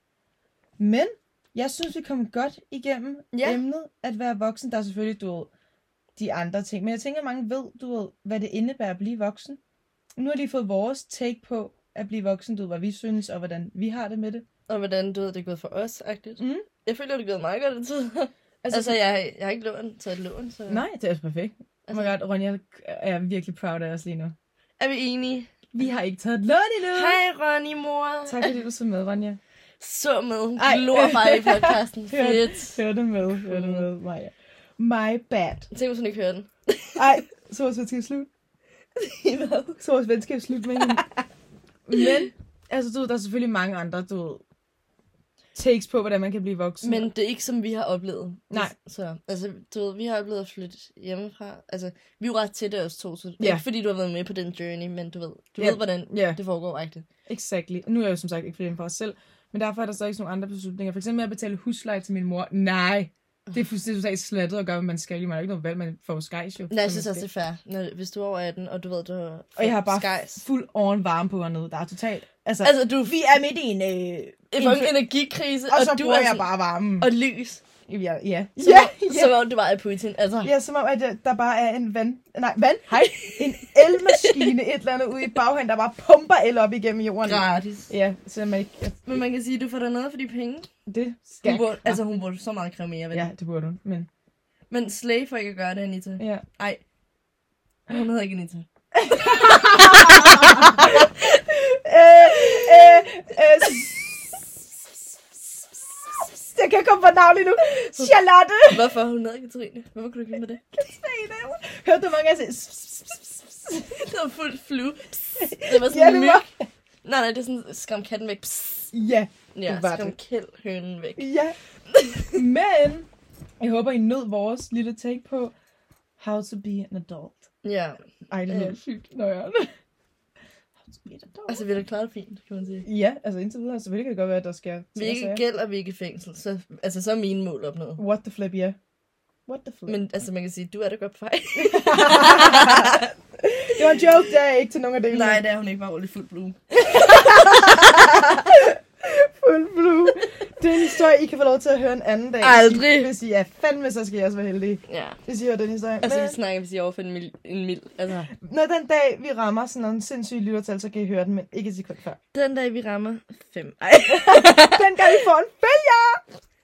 Men jeg synes, vi kom godt igennem ja. Ja. emnet at være voksen. Der er selvfølgelig, du ved, de andre ting. Men jeg tænker, at mange ved, du ved, hvad det indebærer at blive voksen. Nu har de fået vores take på at blive voksen, du ved, hvad vi synes, og hvordan vi har det med det. Og hvordan, du ved, det er gået for os, agtigt. Mm. Jeg føler, det er gået meget godt i tid. Altså, altså, jeg, jeg har ikke lån, taget et lån, så... Nej, det er også perfekt. Altså, Altså- oh my god, Ronja er virkelig proud af os lige nu. Er vi enige? Vi har ikke taget et lån endnu. Hej, Ronny, mor. Tak fordi du så med, Ronja. Så med. Ej. Glor mig i podcasten. Hør det. Fedt. Hør det med, hør det med, Maja. My bad. Tænk, hvis hun ikke hører den. Ej, så vores venskab slut. Så vores venskab slut med hende. Men, altså du ved, der er selvfølgelig mange andre, du ved, takes på, hvordan man kan blive voksen. Men det er ikke, som vi har oplevet. Nej. Så, altså, du ved, vi har oplevet at flytte hjemmefra. Altså, vi er jo ret tætte os to, så Ja. ikke fordi du har været med på den journey, men du ved, du Ja. ved, hvordan Ja, det foregår rigtigt. exactly. Nu er jeg jo som sagt ikke flyttet hjem for os selv, Men derfor er der så ikke nogen andre beslutninger. For eksempel at betale husleje til min mor. Nej, det er fuldstændig totalt slattet at gøre, hvad man skal. Man har ikke noget valg, man får skejs jo. Nej, jeg som synes man også, skal. det er fair. Når, hvis du er over 18, og du ved, du har Og jeg har bare Skies. fuld oven varme på hernede. Der er totalt... Altså, Altså, du vi er midt i en... Øh, er en- for en energikrise, og, så du bruger er jeg sådan- bare varmen. Og lys. Ja, ja. Som, ja, om, ja. som om du var i Putin. Altså, Ja, som om, at øh, der bare er en vand... Nej, vand? Hej. En elmaskine et eller andet ude i baghaven, der bare pumper el op igennem jorden. gratis. Ja, så man ikke... Men man kan sige, at du får dig noget for de penge. Det skal Hun burde, altså, hun burde så meget kræve mere. Vel? Ja, det burde hun, men... Men slave for ikke at gøre det, Anita. Ja. Nej. Hun hedder ikke Anita. Øh, øh, øh, jeg kan ikke komme på navn lige nu. Charlotte! Hvorfor? Hun hedder Katrine. Hvorfor kunne du ikke med det? Hørte du hvor mange gange jeg sagde... Det var fuldt flue. Det var Ja, sådan en det myg. var- Nej, nej, det er sådan, skram katten væk. Psst. Ja, Ja, Det var skram det. kældhønen væk. ja. Men, jeg håber, I nød vores lille take på How to be an adult. Ja, Ej, det Øh. lyder sygt nøjerne. How to be an adult. altså vi har da klaret det fint, kan man sige. Ja, altså indtil videre, selvfølgelig kan det godt være, at der sker... ting Vi og er ikke i sager. gæld, og vi er ikke i fængsel. Så, altså, så er mine mål opnået. What the flip, ja. Yeah. What the flip. Men altså, man kan sige, du er da godt på vej. Det var en joke, der er ikke til nogen af delene. nej, det er hun ikke bare ordentligt fuld bloom. Full blue. Det er en historie, I kan få lov til at høre en anden dag. Aldrig. Hvis I er fandme, så skal I også være heldige, Ja. hvis I hører den historie. Altså, vi Men snakker, hvis I overfører en mil. En mil. Altså, når den dag, vi rammer sådan nogle sindssyge lyttertal, så kan I høre den, men ikke et sekund før. den dag, vi rammer fem. Ej, Den gang, I får en følger,